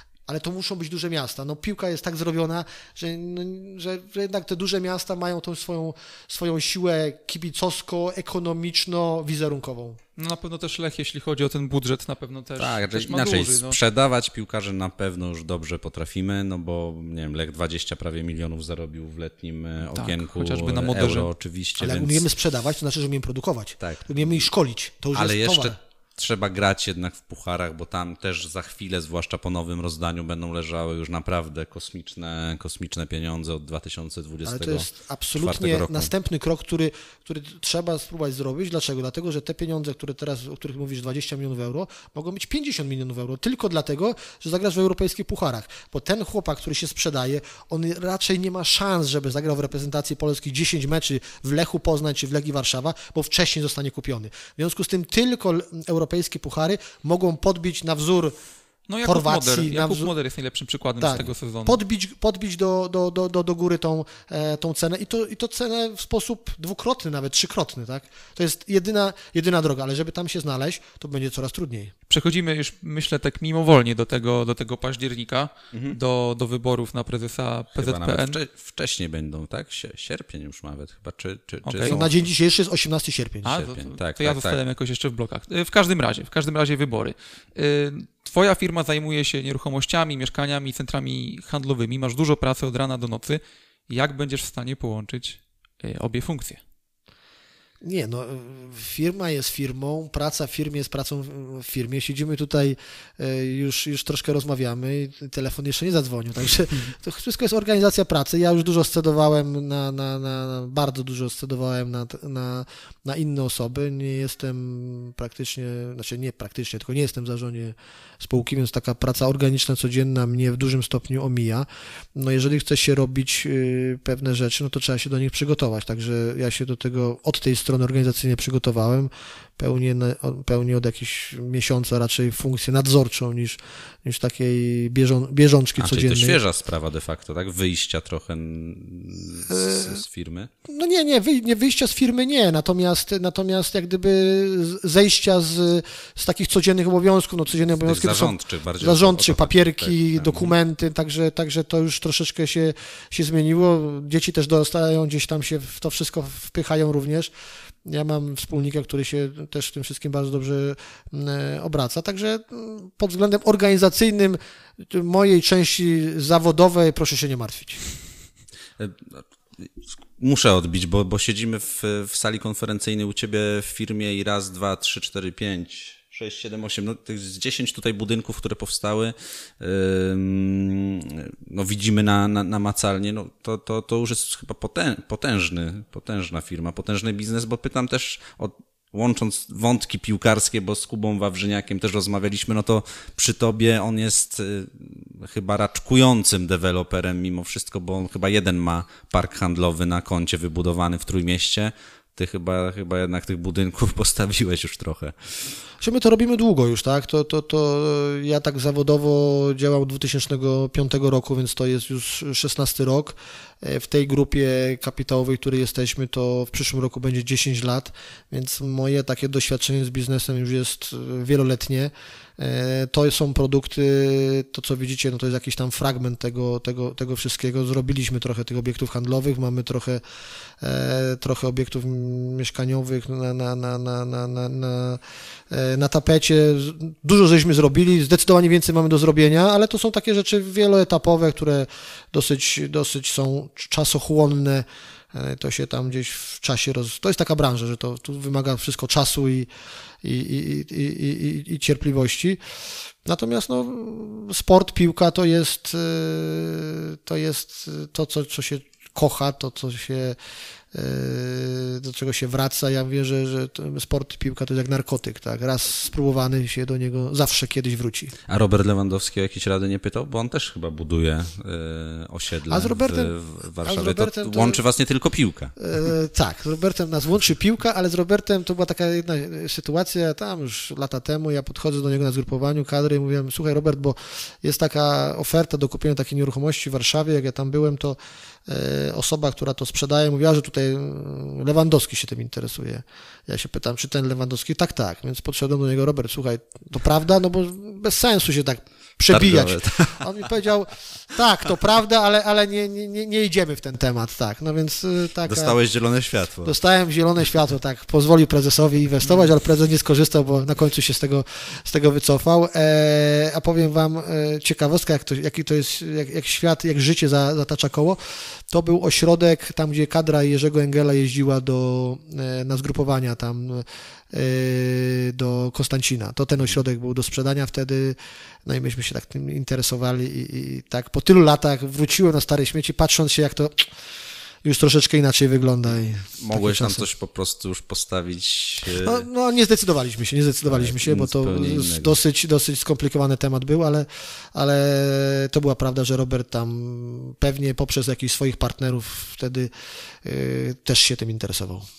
Ale to muszą być duże miasta. No piłka jest tak zrobiona, że, no, że, że jednak te duże miasta mają tą swoją, swoją siłę kibicowsko-ekonomiczno-wizerunkową. No na pewno też Lech, jeśli chodzi o ten budżet, na pewno też, Tak, też ma inaczej duży. No. sprzedawać piłkarzy na pewno już dobrze potrafimy, no bo nie wiem, Lech 20 prawie milionów zarobił w letnim e, Tak, okienku. chociażby na e, Moderze. Euro oczywiście, Ale jak więc... umiemy sprzedawać, to znaczy, że umiemy produkować. Tak. Umiemy ich szkolić. To już Ale jest jeszcze towar. Trzeba grać jednak w pucharach, bo tam też za chwilę, zwłaszcza po nowym rozdaniu, będą leżały już naprawdę kosmiczne, kosmiczne pieniądze od 2024 Ale to jest absolutnie roku. następny krok, który, który trzeba spróbować zrobić. Dlaczego? Dlatego, że te pieniądze, które teraz, o których mówisz, 20 milionów euro, mogą być 50 milionów euro, tylko dlatego, że zagrasz w europejskich pucharach. Bo ten chłopak, który się sprzedaje, on raczej nie ma szans, żeby zagrał w reprezentacji Polski 10 meczy w Lechu Poznań czy w Legii Warszawa, bo wcześniej zostanie kupiony. W związku z tym tylko l- europejskie puchary mogą podbić na wzór No Jakub Chorwacji. Moder, Jakub wzór- Moder jest najlepszym przykładem Tak. z tego sezonu. podbić, podbić do, do, do, do, do góry tą, e, tą cenę i to, i to cenę w sposób dwukrotny, nawet trzykrotny, tak? To jest jedyna, jedyna droga, ale żeby tam się znaleźć, to będzie coraz trudniej. Przechodzimy już, myślę, tak mimowolnie do tego, do tego października, do, do wyborów na prezesa Mhm. Chyba nawet PZPN. wcze, wcześniej będą, tak? Sie- Sierpień już nawet chyba, czy, czy, czy Okej. są... Na dzień dzisiejszy jest 18 sierpień. A, to, sierpień, to, tak, to ja tak, zostałem tak. jakoś jeszcze w blokach. Y, W każdym razie, w każdym razie wybory. Y, Twoja firma zajmuje się nieruchomościami, mieszkaniami, centrami handlowymi. Masz dużo pracy od rana do nocy. Jak będziesz w stanie połączyć y, obie funkcje? Nie, no firma jest firmą, praca w firmie jest pracą w firmie. Siedzimy tutaj, e, już, już troszkę rozmawiamy i telefon jeszcze nie zadzwonił, także to wszystko jest organizacja pracy. Ja już dużo scedowałem na, na, na na- bardzo dużo scedowałem na, na, na inne osoby. Nie jestem praktycznie, znaczy nie praktycznie, tylko nie jestem w zarządzie spółki, więc taka praca organiczna, codzienna mnie w dużym stopniu omija. No jeżeli chce się robić y, pewne rzeczy, no to trzeba się do nich przygotować. Także ja się do tego od tej strony organizacyjnie przygotowałem. Pełnię od jakichś miesiąca raczej funkcję nadzorczą niż, niż takiej bieżą, bieżączki A, czyli to codziennej. świeża sprawa de facto, tak? Wyjścia trochę z, z firmy. No nie, nie, wyj- nie wyjścia z firmy nie, natomiast, natomiast jak gdyby zejścia z, z takich codziennych obowiązków, no codzienne obowiązki to są zarządczych bardziej. zarządczych, chodzi, papierki, tak, tak. dokumenty, także, także to już troszeczkę się, się zmieniło. Dzieci też dorastają, gdzieś tam się w to wszystko wpychają również. Ja mam wspólnika, który się też w tym wszystkim bardzo dobrze mm, obraca, także mm, pod względem organizacyjnym mojej części zawodowej proszę się nie martwić. Muszę odbić, bo, bo siedzimy w, w sali konferencyjnej u ciebie w firmie i raz, dwa, trzy, cztery, pięć, sześć, siedem, osiem, no tych z dziesięć tutaj budynków, które powstały, no widzimy na, na, namacalnie, no to, to, to już jest chyba potę, potężny, potężna firma, potężny biznes, bo pytam też o łącząc wątki piłkarskie, bo z Kubą Wawrzyniakiem też rozmawialiśmy, no to przy tobie on jest y, chyba raczkującym deweloperem mimo wszystko, bo on chyba jeden ma park handlowy na koncie wybudowany w Trójmieście. Ty chyba, chyba jednak tych budynków postawiłeś już trochę. Czy my to robimy długo już, tak? To, to, to ja tak zawodowo działam od 2005 roku, więc to jest już 16 rok. E, W tej grupie kapitałowej, w której jesteśmy, to w przyszłym roku będzie 10 lat, więc moje takie doświadczenie z biznesem już jest e, wieloletnie. E, To są produkty, to co widzicie, no to jest jakiś tam fragment tego, tego, tego wszystkiego. Zrobiliśmy trochę tych obiektów handlowych, mamy trochę, e, trochę obiektów mieszkaniowych na, na, na, na, na, na, na, e, na tapecie. Dużo żeśmy zrobili, zdecydowanie więcej mamy do zrobienia, ale to są takie rzeczy wieloetapowe, które dosyć, dosyć są czasochłonne. E, To się tam gdzieś w czasie roz... To jest taka branża, że to tu wymaga wszystko czasu i, i, i, i, i, cierpliwości. Natomiast no, sport, piłka to jest, e, to jest to, co, co się kocha, to, co się e, do czego się wraca. Ja wierzę, że sport, piłka to jest jak narkotyk, tak? Raz spróbowany się do niego zawsze kiedyś wróci. A Robert Lewandowski o jakieś rady nie pytał? Bo on też chyba buduje y, osiedle A z Robertem- w, w a z Warszawie. Robertem to, łączy was nie tylko piłka. E, tak, z Robertem nas łączy piłka, ale z Robertem to była taka jedna e, sytuacja tam już lata temu. Ja podchodzę do niego na zgrupowaniu kadry i mówiłem: Słuchaj, Robert, bo jest taka oferta do kupienia takiej nieruchomości w Warszawie. Jak ja tam byłem, to e, osoba, która to sprzedaje, mówiła, że tutaj e, Lewandowski się tym interesuje. Ja się pytam, czy ten Lewandowski? Tak, tak. Więc podszedłem do niego: Robert, słuchaj, to prawda? No bo bez sensu się tak przebijać. Targowe, On mi powiedział, tak, to prawda, ale, ale nie, nie, nie- idziemy w ten temat, tak. No więc y, taka... Dostałeś zielone światło. Dostałem zielone światło, tak, pozwolił prezesowi inwestować, ale prezes nie skorzystał, bo na końcu się z tego, z tego wycofał. E, a powiem wam e, ciekawostka, jak to, jaki to jest, jak, jak świat, jak życie za, zatacza koło. To był ośrodek, tam gdzie kadra Jerzego Engela jeździła do, e, na zgrupowania tam do Konstancina. To ten ośrodek był do sprzedania wtedy, no i myśmy się tak tym interesowali i, i tak po tylu latach wróciłem na stare śmieci, patrząc się jak to już troszeczkę inaczej wygląda. I Mogłeś tam coś po prostu już postawić. y, No, no nie zdecydowaliśmy się, nie zdecydowaliśmy się, bo to dosyć, dosyć skomplikowany temat był, ale, ale to była prawda, że Robert tam pewnie poprzez jakichś swoich partnerów wtedy y, też się tym interesował.